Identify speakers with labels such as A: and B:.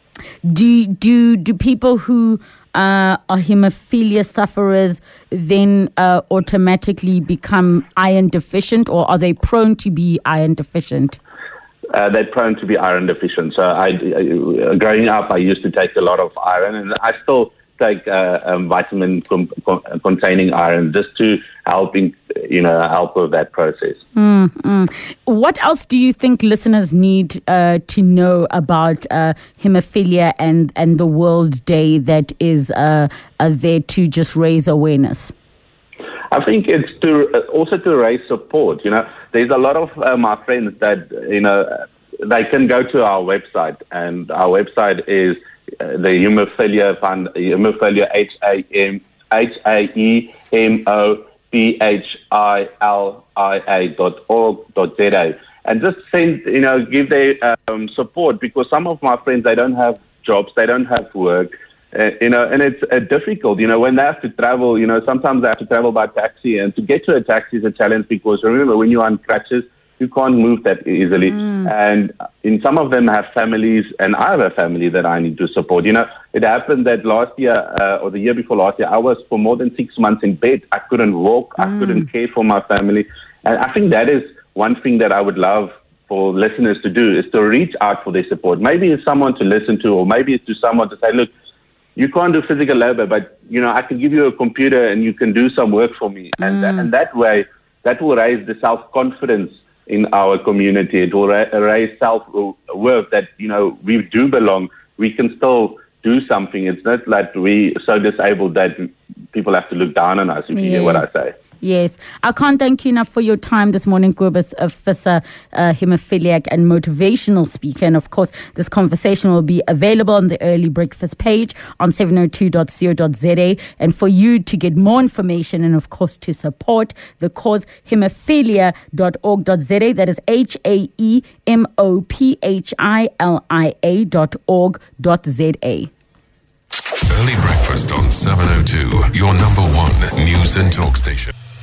A: Do do do people who uh, are hemophilia sufferers then uh, automatically become iron deficient, or are they prone to be iron deficient?
B: Uh, they're prone to be iron deficient. So I, I, growing up, I used to take a lot of iron, and I still take uh, um, vitamin com- com- containing iron just to help in, you know, help with that process.
A: What else do you think listeners need uh, to know about uh, hemophilia and, and the World Day that is uh, uh, there to just raise awareness?
B: I think it's to uh, also to raise support. You know, there's a lot of uh, my friends that you know they can go to our website, and our website is uh, the hemophilia fund, hemophilia H A M H A E M O P H I L I A dot org dot za, and just send you know give their um, support because some of my friends they don't have jobs, they don't have work. Uh, you know, and it's uh, difficult, you know, when they have to travel, you know, sometimes they have to travel by taxi and to get to a taxi is a challenge because remember when you're on crutches, you can't move that easily. Mm. And in some of them have families, and I have a family that I need to support. You know, it happened that last year uh, or the year before last year, I was for more than six months in bed. I couldn't walk. Mm. I couldn't care for my family. And I think that is one thing that I would love for listeners to do is to reach out for their support. Maybe it's someone to listen to, or maybe it's to someone to say, look, you can't do physical labor, but you know, I can give you a computer and you can do some work for me. And, mm. and that way, that will raise the self confidence in our community. It will raise self worth that, you know, we do belong. We can still do something. It's not like we so disabled that people have to look down on us, if yes. you hear what I say.
A: Yes. I can't thank you enough for your time this morning, Kobus Visser, uh, hemophiliac and motivational speaker. And of course, this conversation will be available on the early breakfast page on 702.co.za. And for you to get more information and, of course, to support the cause, hemophilia.org.za. That is H A E M O P H I L I A dot org dot Z A.
C: Early breakfast on 702, your number one news and talk station.